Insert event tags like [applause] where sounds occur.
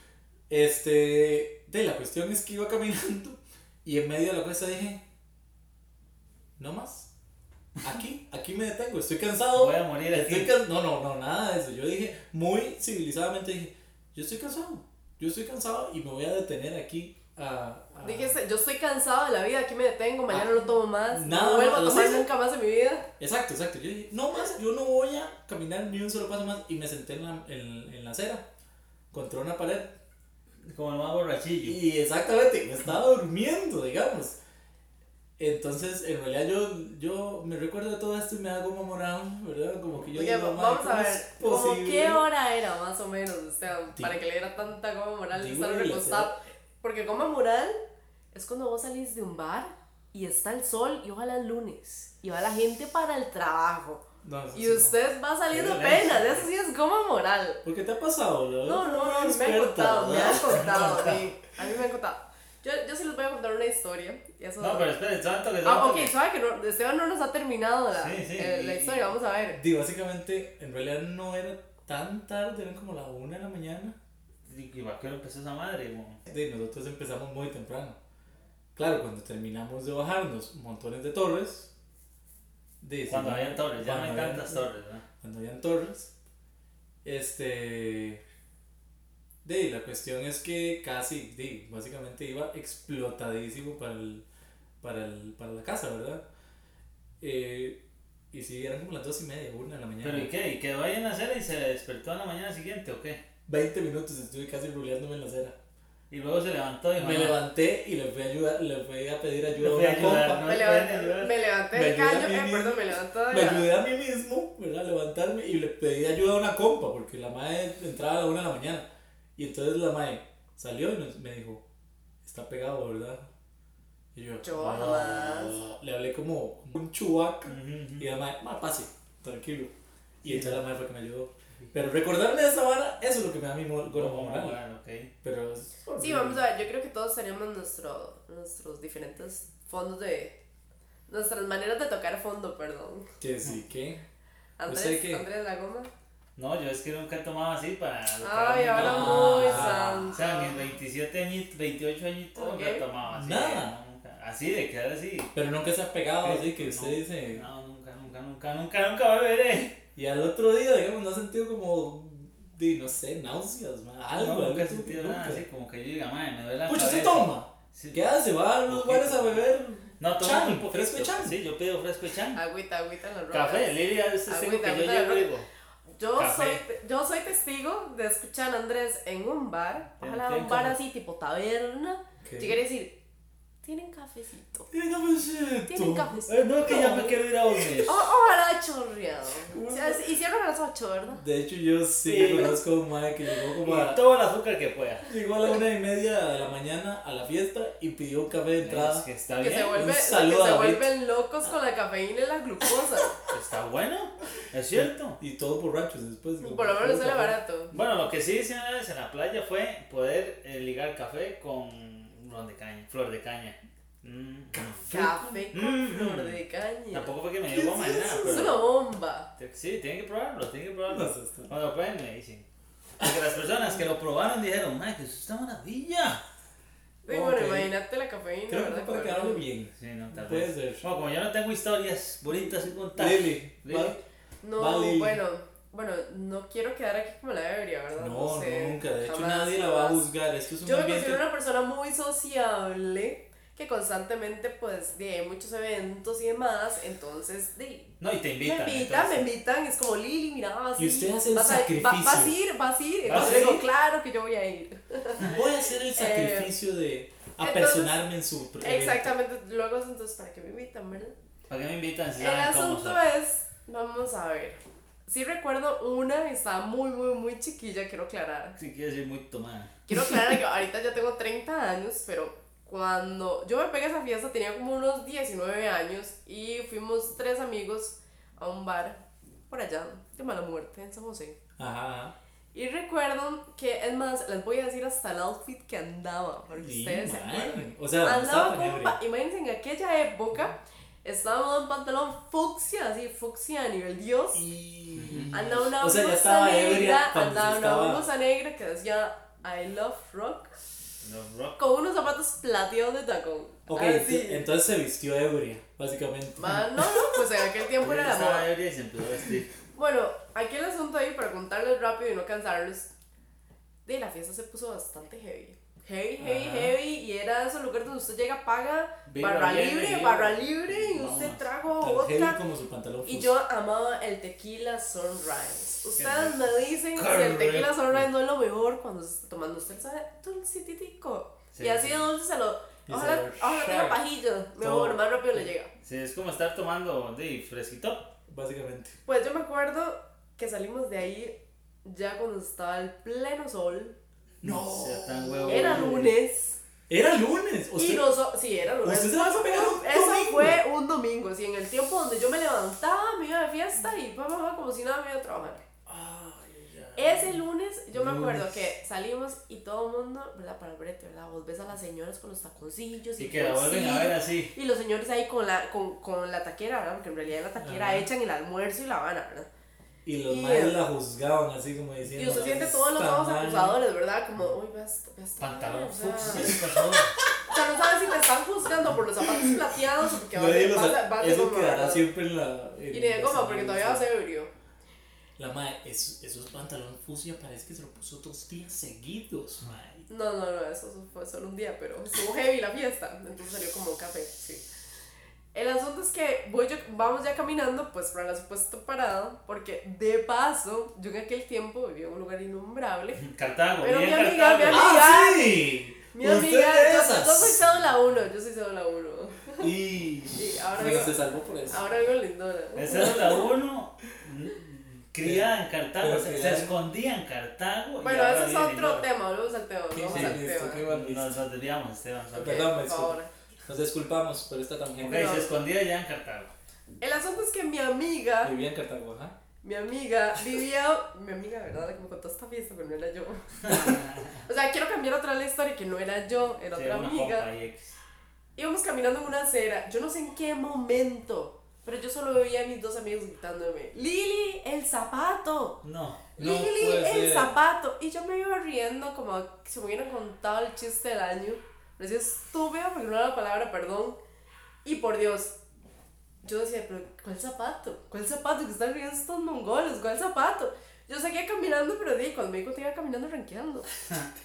Este, de la cuestión es que iba caminando y en medio de la cuesta dije, no más. Aquí, aquí me detengo, estoy cansado. Voy a morir Estoy aquí. can- No, no, no, nada de eso. Yo dije, muy civilizadamente dije, yo estoy cansado, yo estoy cansado y me voy a detener aquí a... a- Dijiste, yo estoy cansado de la vida, aquí me detengo, mañana Ah, no tomo más, no nada, vuelvo a no, tomar sí, sí. nunca más en mi vida. Exacto, exacto. Yo dije, no más, yo no voy a caminar ni un solo paso más y me senté en la, en, en la acera, contra una pared. Como el más borrachillo. Y exactamente, me estaba durmiendo, digamos. Entonces, en realidad yo, yo me recuerdo de todo esto y me da como morado, ¿verdad? Como que yo Ok, digo, "Mae, vamos ¿cómo a ver, es ¿cómo posible?" qué hora era más o menos, o sea, Di- para que le diera tanta goma moral de digo estar de las recostado? Porque goma moral es cuando vos salís de un bar y está el sol y ojalá el lunes y va la gente para el trabajo No, eso sí, y no. usted va saliendo Qué violencia. apenas, eso sí es goma moral. ¿Por qué te ha pasado? La No, verdad, no, eres no, me han experta, contado, me ¿verdad? [laughs] han contado, sí. A mí me han contado. Yo, yo sí les voy a contar una historia. y eso- No, pero espera, tanto que Ah, ok, tanto que- sabe que no- Esteban no nos ha terminado la, Sí, sí, eh, la y- historia, vamos a ver. Digo, básicamente, en realidad no era tan tarde, eran como la una de la mañana. ¿Y va que empezó esa madre? mo? De nosotros empezamos muy temprano. Claro, cuando terminamos de bajarnos montones de torres. De, Cuando sí, habían torres, ya no cuando hay habían- tantas torres, ¿no? Cuando habían torres. Este. De, la cuestión es que casi, de, básicamente iba explotadísimo para, el, para, el, para la casa, ¿verdad? Eh, y sí, eran como las dos y media, una de la mañana. ¿Pero y qué? ¿Y quedó ahí en la acera y se despertó en la mañana siguiente o qué? 20 minutos estuve casi ruleándome en la acera. Y luego se levantó y dijo, Me "No, levanté y le fui a, ayudar, le fui a pedir ayuda Le a fui a una ayudar, compa. no me, le levanté, pueden ayudar. me levanté Me del ayuda a callo, mí eh, mismo. perdón, me levanté de Me la- ayudé a mí mismo, ¿verdad? A levantarme y le pedí ayuda a una compa porque la madre entraba a la una de la mañana. Y entonces la madre salió y nos- me dijo, está pegado, ¿verdad? Y yo, Yo "Ah". jamás. Le hablé como un chubaca. ujú, ujú". Y la madre, "Ma, pase, tranquilo. Y entonces la madre fue que me ayudó. Pero recordarme de esa vara, eso es lo que me da mi mor- Bueno, gorro moral. Oh, bueno, ok. Pero es Sí, horrible. vamos a ver, yo creo que todos tenemos nuestro, nuestros diferentes fondos de... Nuestras maneras de tocar fondo, perdón. Que sí, que... Andrés, sé que- Andrés la goma. No, yo es que nunca he tomado así para... lo que Ay, era mi- ahora no. muy Ah, santo. O sea, mis 27 añitos, 28 añitos nunca he Ok. tomado así. Nada. no, nunca. Así de quedar así. Pero nunca se ha pegado, así que No, usted dice. No, nunca, nunca, nunca, nunca, nunca beberé. Y al otro día, digamos, no ha sentido como. De, no sé, náuseas, ma, algo. No, algo nunca he así, sentido nada así, como que yo diga, madre, me duele la Ah, Pucha, usted cabeza". toma. Sí. Ya se va a los Poquito. bares a beber. No, tomo Chan, un poquito. fresco y chan. Sí, yo pido fresco y chan. Agüita, agüita en la ropa. Café, Lilia, usted es Ah, Agüita, que yo agüita, llego y agüita. digo. Yo Café. soy, te- yo soy testigo de escuchar a Andrés en un bar, Ten- ojalá ten un bar café. así tipo taberna, ¿Qué? llegar y decir, tienen cafecito. Tiene cafecito. Tienen cafecito. Eh, No, que ya me quiero ir a [laughs] dormir. O- ojalá chorreado. O sea, es- Y cierran a las 8, ¿verdad? De hecho, yo sí, Sí. conozco a un mae que llegó como Y a. todo el azúcar que pueda. Llegó a la una y media de la mañana a la fiesta y pidió un café de entrada. Es que está Que bien. se, vuelve, ¿Eh? un que saludo a se David. vuelven locos con la cafeína y la glucosa. [laughs] Está bueno. Es cierto. Y todos borrachos después. como, Por lo menos "Puro sale café". barato. Bueno, lo que sí hice una vez en la playa fue poder eh, ligar café con ron de caña, flor de caña. Mm. Café con Mm. flor de caña. Tampoco fue que me dio goma ni nada, Es una pero. bomba. te- Sí, tienen que probarlo, tienen que No probarlo. sé, está- Cuando lo prueben me dicen. Porque las personas que lo probaron dijeron, madre, que eso está maravilla. Sí, bueno, Ok. imagínate la cafeína, Creo que ¿verdad? fue para quedarle bien. Sí, no, tal Puede vez. ser. Bueno, como yo no tengo historias bonitas que contar. Lili, Lili. ¿va? No, Vale. bueno, Bueno, no quiero quedar aquí como la ebria, ¿verdad? No, sé, nunca. De hecho, jamás, nadie la va a jamás. juzgar. Esto es un Yo me ambiente. considero una persona muy sociable que constantemente, pues, de muchos eventos y demás, entonces, de, No, y te invitan. me invitan, me entonces. invitan, es como Lili, mira, vas Y usted hace el vas a- va- sacrificio. vas a ir, vas a ¿Vas ir, a entonces digo, ir? claro que yo voy a ir. Voy a hacer Eh, el sacrificio de apersonarme en su. evento. Exactamente, luego es entonces para que me invitan, ¿verdad? ¿Para qué me invitan si El saben Ah, cómo asunto soy? es, vamos a ver, sí recuerdo una, estaba muy, muy, muy chiquilla, quiero aclarar. Si quieres ir muy tomada. Quiero aclarar [laughs] que ahorita ya tengo 30 años, pero cuando yo me pegué a esa fiesta tenía como unos 19 años y fuimos tres amigos a un bar por allá de mala muerte en San José. Ajá. Y recuerdo que, es más, les voy a decir hasta el outfit que andaba, porque Sí, ustedes se man. acuerdan. O sea, andaba estaba con, tan un ebrio. pa- imagínense, en aquella época, estaba en un pantalón fucsia, así, fucsia a nivel dios. Y- Andaba una O sea, ya blusa estaba ebria negra, cuando andaba se una estaba- blusa negra que decía I love rock, Los rock. con unos zapatos plateados de tacón. Ok, Así. ent- entonces se vistió ebria, básicamente. Ma- no, no, pues en aquel [laughs] tiempo era la moda. Estaba ebria y se empezó a vestir. Bueno, aquí el asunto ahí, para contarles rápido y no cansarlos, de la fiesta se puso bastante heavy. Heavy, heavy, Ajá. heavy, y era ese lugar donde usted llega, paga, Vibra, barra viene, libre, vibra. barra libre, y No, usted ma, trago Tan heavy vodka. como su pantalón. pues, Y fucsia. yo amaba el tequila sunrise. Ustedes rico. me dicen si el Qué tequila rico. sunrise no es lo mejor cuando se está tomando. Usted sabe, dulcititico. Sí, y así sí. de dulce se lo. Y se Ojalá, lo ojalá tenga shag. pajillo. Todo. Mejor, más rápido le llega. Sí, es como estar tomando de fresquito. Básicamente. Pues yo me acuerdo que salimos de ahí ya cuando estaba el pleno sol. No. sea tan huevo. Era lunes. Era lunes. O Y sea, nosotros. Sí, era lunes. usted se la va a pegar un Eso domingo. fue un domingo, así en el tiempo donde yo me levantaba, me iba de fiesta y papá, papá, como si nada me iba a trabajar. Ay, ay, ay. Ese lunes, yo me acuerdo Lunes. que salimos y todo el mundo, ¿verdad? Para el brete, ¿verdad? Vos ves a las señoras con los taconcillos Y y, que la vuelven a ver así. Y los señores ahí con la, con, con la taquera, ¿verdad? Porque en realidad en la taquera Ajá. echan el almuerzo y la habana, ¿verdad? Y los Y- madres la juzgaban así como diciendo. Y usted siente todos los "Esta ojos madre". acusadores, ¿verdad? Como, uy, veas, veas. Pantalón O sea, fucsia. o sea, no sabes si me están juzgando por los zapatos plateados o porque No digo, o sea, vas de- vas de eso goma, quedará ¿verdad? siempre en la. en Y ni de la goma, porque todavía vas semana. ebrio. La madre, es- esos pantalones fucsia parece que se lo puso dos días seguidos, madre. No, no, no, eso fue solo un día, pero estuvo heavy la fiesta, entonces salió como un café, sí. El asunto es que voy yo- vamos ya caminando, pues, para la supuesta parada, porque de paso, yo en aquel tiempo vivía en un lugar innombrable. Cartago, Pero bien mi amiga, Cartago. mi amiga. ¡Ah, sí! Mi Usted amiga, de yo, esas. yo soy cédula 1, yo soy cédula 1. Y. Y ahora Bueno, vivo- se salvó por eso. Ahora vivo en lindona. Esa es la uno. Criada en Cartago, Pero se, se criada. escondía en Cartago. y Bueno, ahora ese es vive en otro Lindor. tema, volvemos al tema, volvemos sí, al listo, tema. qué bueno. Nos nos desviamos, Esteban. sorry. Perdón, me Por favor. Nos disculpamos por esta Ok, tangente. se escondía ya en Cartago. El asunto es que mi amiga Vivía en Cartago, ajá. Mi amiga vivía, mi amiga, ¿verdad? La que me contó esta fiesta, pero no era [laughs] yo. o sea, quiero cambiar otra vez la historia, que no era yo, era Sí, otra una amiga. compa ahí, ex. Íbamos caminando en una acera, yo no sé en qué momento, pero yo solo veía a mis dos amigos gritándome, Lili, el zapato. No. No Lili, puede ser. el zapato. Y yo me iba riendo como si me hubieran contado el chiste del año. Me decía estúpida, porque no era la palabra, perdón. Y por Dios, yo decía, pero ¿cuál zapato? ¿Cuál zapato? Que están riendo estos mongoles, ¿cuál zapato? Yo seguía caminando, pero di, cuando me dijo que iba caminando, ranqueando. [laughs]